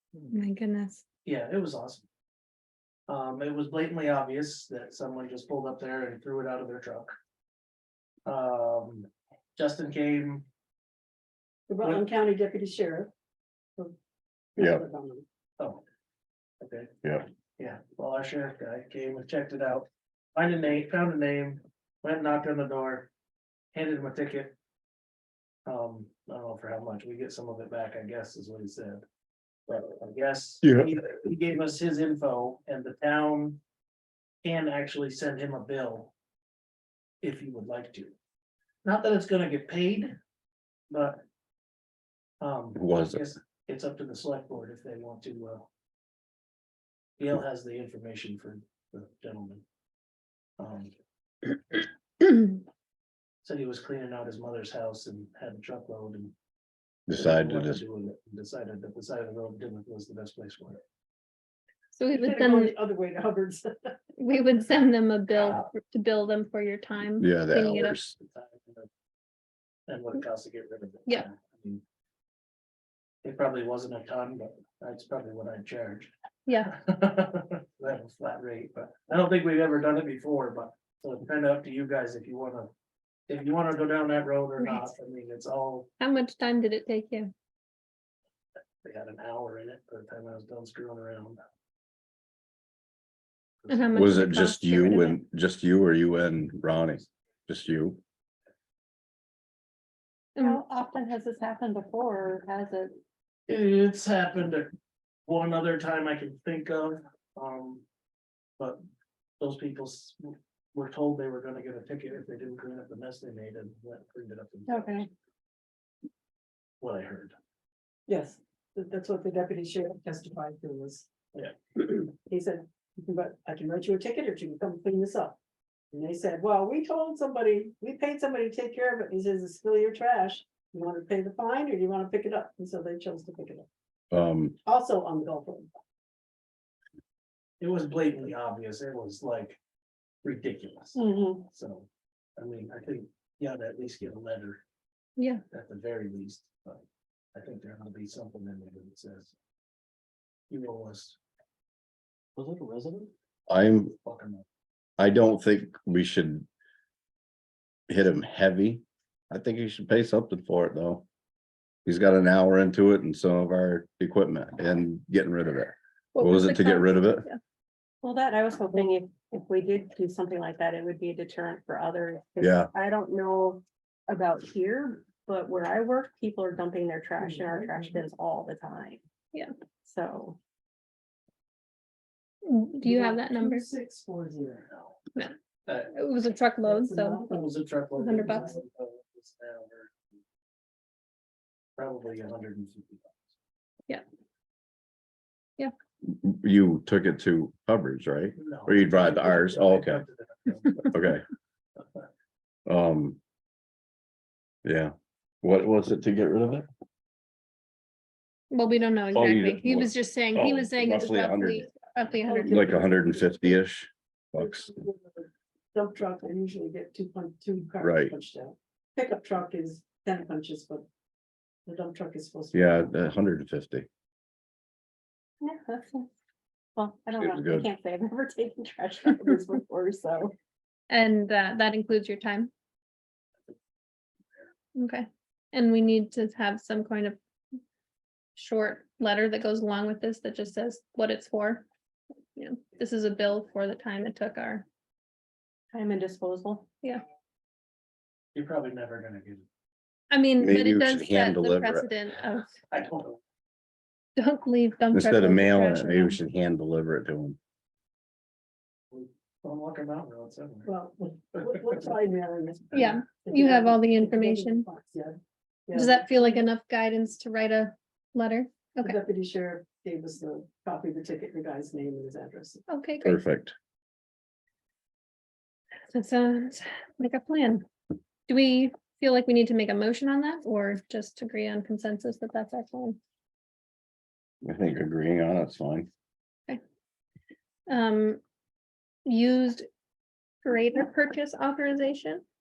My goodness. Yeah, it was awesome. Um, it was blatantly obvious that someone just pulled up there and threw it out of their truck. Um, Justin came, The Rutland County Deputy Sheriff. from- Yeah. oh. Okay. Yeah. Yeah, well, our sheriff guy came and checked it out, find a name, found a name, went and knocked on the door, handed him a ticket. Um, I don't know for how much, we get some of it back, I guess, is what he said. But I guess. Yeah. he- He gave us his info and the town can actually send him a bill. If he would like to. Not that it's gonna get paid, but. Um. Was I it? guess it's up to the select board if they want to, uh. Gail has the information for the gentleman. Um, said he was cleaning out his mother's house and had a truckload and. decided what to this, do with it, and Decided that the side of the road didn't was the best place for it. So we would Should've gone send, the Other way to Hubbard's. we would send them a bill for- to bill them for your time. yeah, the Cleaning it up. hours. And what it costs to get rid of it. Yeah. I mean, It probably wasn't a ton, but that's probably what I'd charge. Yeah, That was flat rate, but I don't think we've ever done it before, but so it's kind of up to you guys if you wanna. If you wanna go down that road or not, I mean, it's all, how much time did it take you? they had an hour in it by the time I was done screwing around. And how much Was did it cost just to get rid of you it? and, just you or you and Ronnie? Just you? Um, How often has this happened before, or has it? It's happened at one other time I can think of, um. But those people s- were told they were gonna get a ticket if they didn't clean up the mess they made and went and cleaned it up. themselves, Okay, What I heard. Yes, tha- that's what the deputy sheriff testified to was. Yeah. He said, but I can write you a ticket or you can come clean this up. And they said, well, we told somebody, we paid somebody to take care of it. He says, it's still your trash. You want to pay the fine or you want to pick it up? And so they chose to pick it up. Um, Also on the Gulf Road. It was blatantly obvious. It was like ridiculous. Mhm. So, I mean, I think, yeah, to at least get a letter. Yeah. At the very least, but I think there ought to be something in there that says. You owe us. Was it a resident? I'm, Fucking, I don't think we should. Hit him heavy. I think he should pay something for it, though. He's got an hour into it and some of our equipment and getting rid of it. What was the it to get cost? rid of it? Yeah. well, that, I was hoping if, if we did do something like that, it would be a deterrent for others. 'cause Yeah. I don't know about here, but where I work, people are dumping their trash in our trash bins all the time. Yeah. So, Mm, Do you have that number? It Six four zero. that was a truckload, That's so enough. Uh, that was a truckload. 100 bucks. Probably a hundred and fifty. You took it to Hubbard's, right? Or you drive to ours? Oh, okay. Okay. Um. Yeah, what was it to get rid of it? well, we don't know Oh, exactly. you didn't- He was just saying, he oh, was saying it's roughly a hundred. roughly, roughly a hundred. Like hundred and fifty-ish bucks, Dump truck, I usually get two punch, two cars Right. punched out. Pickup truck is ten punches, but the dump truck is supposed to. be- yeah, hundred and fifty. yeah, that's, well, It was I don't know, I good. can't say I've never taken trash out of this before, so. And uh, that includes your time? Okay, and we need to have some kind of short letter that goes along with this that just says what it's for. You know, this is a bill for the time it took our, Time and disposal. You're probably never gonna get it. I mean, but Maybe it we does should set hand the deliver it. precedent of I don't know. don't leave dump. truck Instead of loads mailing trash it, maybe we around. should hand deliver it to them. On Walker Mountain Road somewhere. Well, what, what- what's my mailing list? Yeah, If you have all the if you have information. box, yeah. Yeah, Does that feel like enough guidance to write a letter? the Okay, Deputy sheriff gave us the copy of the ticket, the guy's name and his address. okay, great. Perfect. That sounds like a plan. Do we feel like we need to make a motion on that or just agree on consensus that that's our plan? I think agreeing on it's fine. Um, used greater purchase authorization?